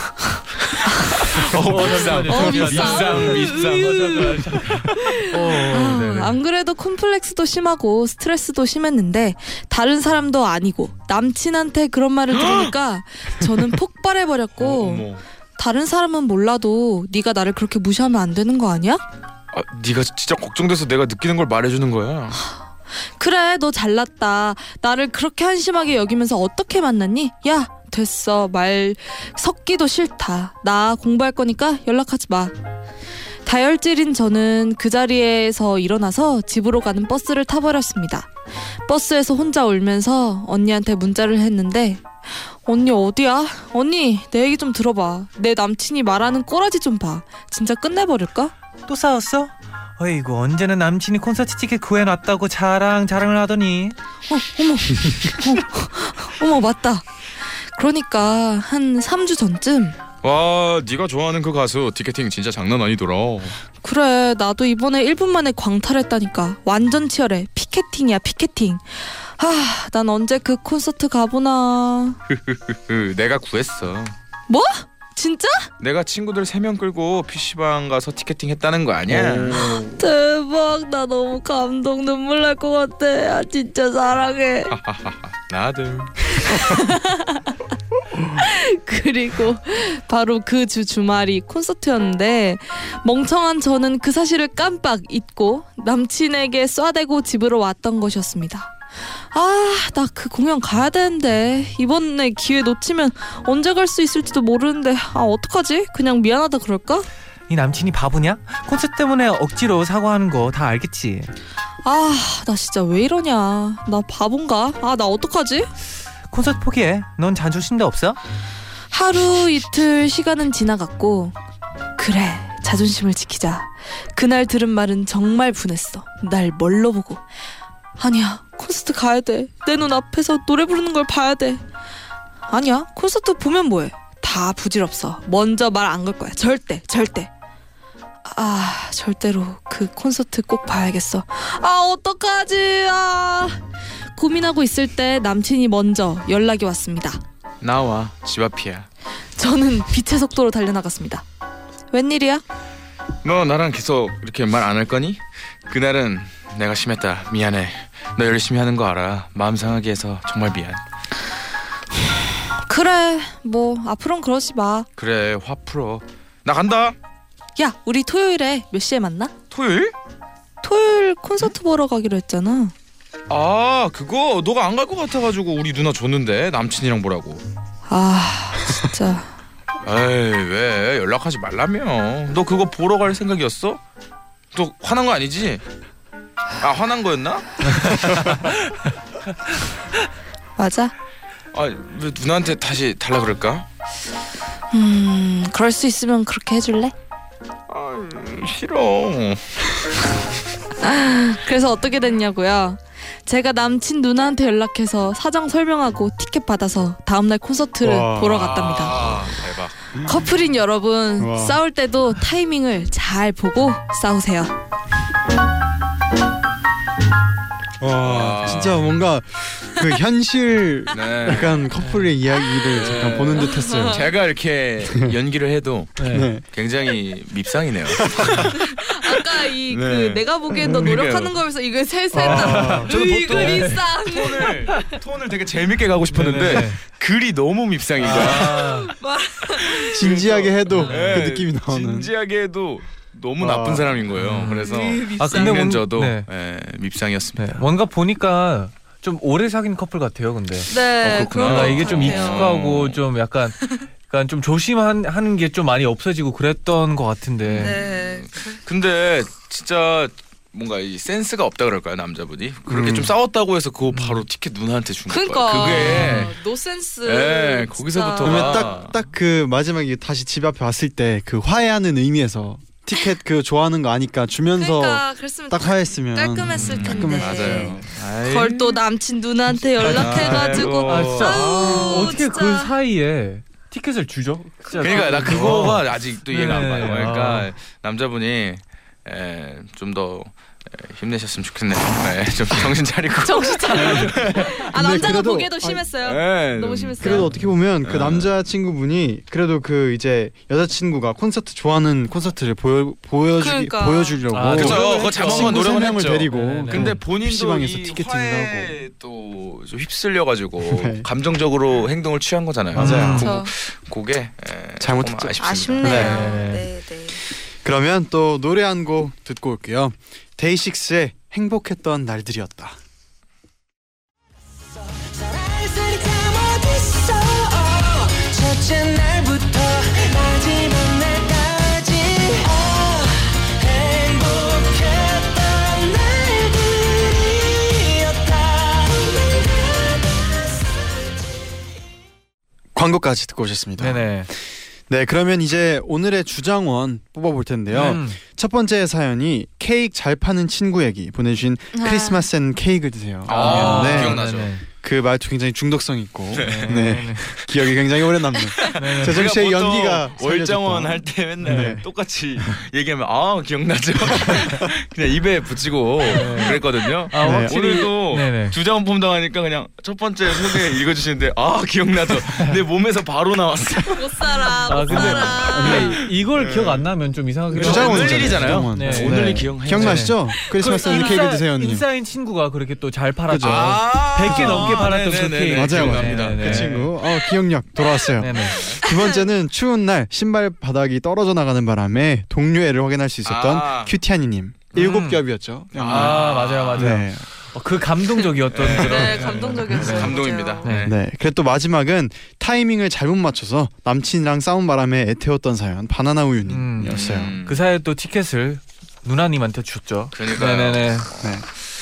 어, 밉상, 어, 밉상, 밉상. 어, 아, 네. 안 그래도 콤플렉스도 심하고 스트레스도 심했는데 다른 사람도 아니고 남친한테 그런 말을 들으니까 저는 폭발해 버렸고 어머. 다른 사람은 몰라도 네가 나를 그렇게 무시하면 안 되는 거 아니야? 아, 네가 진짜 걱정돼서 내가 느끼는 걸 말해주는 거야. 그래 너 잘났다 나를 그렇게 한심하게 여기면서 어떻게 만났니? 야 됐어 말 섞기도 싫다 나 공부할 거니까 연락하지 마 다혈질인 저는 그 자리에서 일어나서 집으로 가는 버스를 타버렸습니다 버스에서 혼자 울면서 언니한테 문자를 했는데 언니 어디야? 언니 내 얘기 좀 들어봐 내 남친이 말하는 꼬라지 좀 봐 진짜 끝내버릴까? 또 싸웠어? 어이구 언제는 남친이 콘서트 티켓 구해놨다고 자랑 자랑을 하더니 어, 어머. 어, 어머, 맞다. 그러니까 한 3주 전쯤 와, 네가 좋아하는 그 가수 티켓팅 진짜 장난 아니더라. 그래 나도 이번에 1분 만에 광탈했다니까 완전 치열해 피케팅이야 피케팅 아난 언제 그 콘서트 가보나 으, 그 내가 구했어. 뭐? 진짜? 내가 친구들 세 명 끌고 PC방 가서 티켓팅 했다는 거 아니야? 대박 나 너무 감동 눈물 날 것 같아 아 진짜 사랑해 나들. 그리고 바로 그 주 주말이 콘서트였는데 멍청한 저는 그 사실을 깜빡 잊고 남친에게 쏴대고 집으로 왔던 것이었습니다. 아, 나 그 공연 가야 되는데 이번에 기회 놓치면 언제 갈 수 있을지도 모르는데 아 어떡하지? 그냥 미안하다 그럴까? 이 남친이 바보냐? 콘서트 때문에 억지로 사과하는 거 다 알겠지. 아, 나 진짜 왜 이러냐? 나 바본가? 아, 나 어떡하지? 콘서트 포기해. 넌 자존심도 없어? 하루 이틀 시간은 지나갔고 그래 자존심을 지키자 그날 들은 말은 정말 분했어 날 멀로 보고 아니야 콘서트 가야 돼 내 눈 앞에서 노래 부르는 걸 봐야 돼 아니야 콘서트 보면 뭐해 다 부질없어 먼저 말 안 걸 거야 절대 절대 아 절대로 그 콘서트 꼭 봐야겠어 아 어떡하지 아 고민하고 있을 때 남친이 먼저 연락이 왔습니다 나와 집 앞이야. 저는 빛의 속도로 달려나갔습니다. 웬일이야? 너 나랑 계속 이렇게 말 안 할 거니? 그날은 내가 심했다. 미안해. 너 열심히 하는 거 알아. 마음 상하게 해서 정말 미안. 그래, 뭐 앞으론 그러지 마. 그래 화 풀어. 나 간다. 야, 우리 토요일에 몇 시에 만나? 토요일? 토요일 콘서트 보러 가기로 했잖아. 아 그거 너가 안 갈 것 같아가지고 우리 누나 줬는데 남친이랑 보라고. 아, 진짜. 에이 왜 연락하지 말라며. 너 그거 보러 갈 생각이었어? 너 화난 거 아니지? 아 화난 거였나? 맞아? 아 왜 누나한테 다시 달라 그럴까? 음, 그럴 수 있으면 그렇게 해줄래? 아 싫어. 그래서 어떻게 됐냐고요? 제가 남친 누나한테 연락해서 사정 설명하고 티켓 받아서 다음날 콘서트를 와. 보러 갔답니다. 아 대박. 커플인 여러분, 와. 싸울 때도 타이밍을 잘 보고 싸우세요. 와 진짜 뭔가 그 현실 네. 약간 커플의 이야기를 잠깐 보는 듯했어요. 제가 이렇게 연기를 해도 네. 굉장히 밉상이네요. 아까 이 그 네. 내가 보기엔 너 노력하는 거면서 이거 아, 세세다 의글이 쌍 톤을 톤을 되게 재밌게 가고 싶었는데 네, 글이 너무 밉상인 거야. 진지하게 해도 네. 그 느낌이 나오는. 진지하게 해도 너무 아. 나쁜 사람인 거예요. 그래서 아 근데 오늘 저도 네. 예, 네. 밉상이었습니다. 뭔가 보니까 좀 오래 사귄 커플 같아요. 근데 네 어, 그렇구나. 그런 뭔가 것 이게 좀 같아요. 익숙하고 어. 좀 약간 약간 좀 조심하는 게 좀 많이 없어지고 그랬던 것 같은데. 네 근데 진짜 뭔가 이 센스가 없다 그럴까요 남자분이 그렇게 음. 좀 싸웠다고 해서 그거 바로 티켓 누나한테 준 그러니까 거예요. 그게 노센스 예, 거기서부터. 진짜. 그러면 딱 딱 그 마지막에 다시 집 앞에 왔을 때 그 화해하는 의미에서 티켓 그 좋아하는 거 아니까 주면서 그러니까 그랬으면 딱 화해했으면 깔끔했을 텐데 네. 맞아요. 아이. 그걸 또 남친 누나한테 연락해가지고 아 진짜 아우, 어떻게 그 진짜. 사이에 티켓을 주죠? 진짜 그러니까 나 그거가 아직도 이해가 안 네. 가요. 아. 그러니까 남자분이 예, 좀 더 예, 힘내셨으면 좋겠네요. 예, 좀 정신 차리고. 정신 차려 아 남자가 그래도- 보기에도 아니, 심했어요 예, 너무 좀- 심했어요. 그래도 어떻게 보면 그 네. 남자 친구분이 그래도 그 이제 여자 친구가 콘서트 좋아하는 콘서트를 보여 보여주 그러니까. 보여주려고 아, 그쵸. 그거 그러니까 자막만 친구 노력은 세 명을 했죠. 데리고 네, 네. 근데 본인도 PC방에서 이 티켓팅을 화에 또좀 휩쓸려가지고 네. 감정적으로 행동을 취한 거잖아요. 맞아요. 그- 저 그게 예, 잘못했죠. 조금 아쉽습니다. 아쉽네요 네. 네, 네. 그러면 또 노래 한 곡 듣고 올게요. 데이식스의 행복했던 날들이었다. 사랑의 소리가 어딨어 첫째 날부터 마지막 날까지 아, 행복했던 날들이었다 광고까지 듣고 오셨습니다. 네네. 네, 그러면 이제 오늘의 주장원 뽑아볼 텐데요. 음. 첫 번째 사연이 케이크 잘 파는 친구 얘기 보내주신 크리스마스엔 케이크 드세요. 아, 네, 기억나. 기억나죠. 네네. 그 말투 굉장히 중독성 있고 네. 네. 기억이 굉장히 오래 남는 네네. 재정 제가 씨의 보통 연기가 월정원 살려줬던. 할 때 맨날 네. 똑같이 얘기하면 아 기억나죠? 그냥 입에 붙이고 그랬거든요. 아, 네. 확실히- 오늘도 네네. 주자원 폼 당하니까 그냥 첫 번째 소개 읽어주시는데 아 기억나죠? 내 몸에서 바로 나왔어. 못 살아 못 아 근데, 살아 근데 이걸 기억 안 나면 좀 이상하긴 해요. 네. 주장원 오늘 일이잖아요. 주장원. 네. 네. 오늘 기억해. 기억나시죠? 크리스마스엔 그 인싸- 케이크 드세요님. 인싸인 친구가 그렇게 또 잘 팔았죠. 그죠. 아, 100개 넘게 팔았던 그 네네네. 케이크. 맞아요. 기억납니다. 네네네. 그 친구. 어, 어, 기억력 돌아왔어요. 네네. 두 번째는 추운 날 신발 바닥이 떨어져 나가는 바람에 동료애를 확인할 수 있었던 아. 큐티아니님 일곱 겹이었죠. 아 맞아요 맞아요. 네. 어, 그 감동적이었던 그런. 네, 감동적이었어요. 감동입니다. 네. 네. 그리고 또 마지막은 타이밍을 잘못 맞춰서 남친이랑 싸운 바람에 애태웠던 사연 바나나 음. 우유님이었어요. 음, 그 사이에 또 티켓을 누나님한테 줬죠. 그러니까요. 네네네.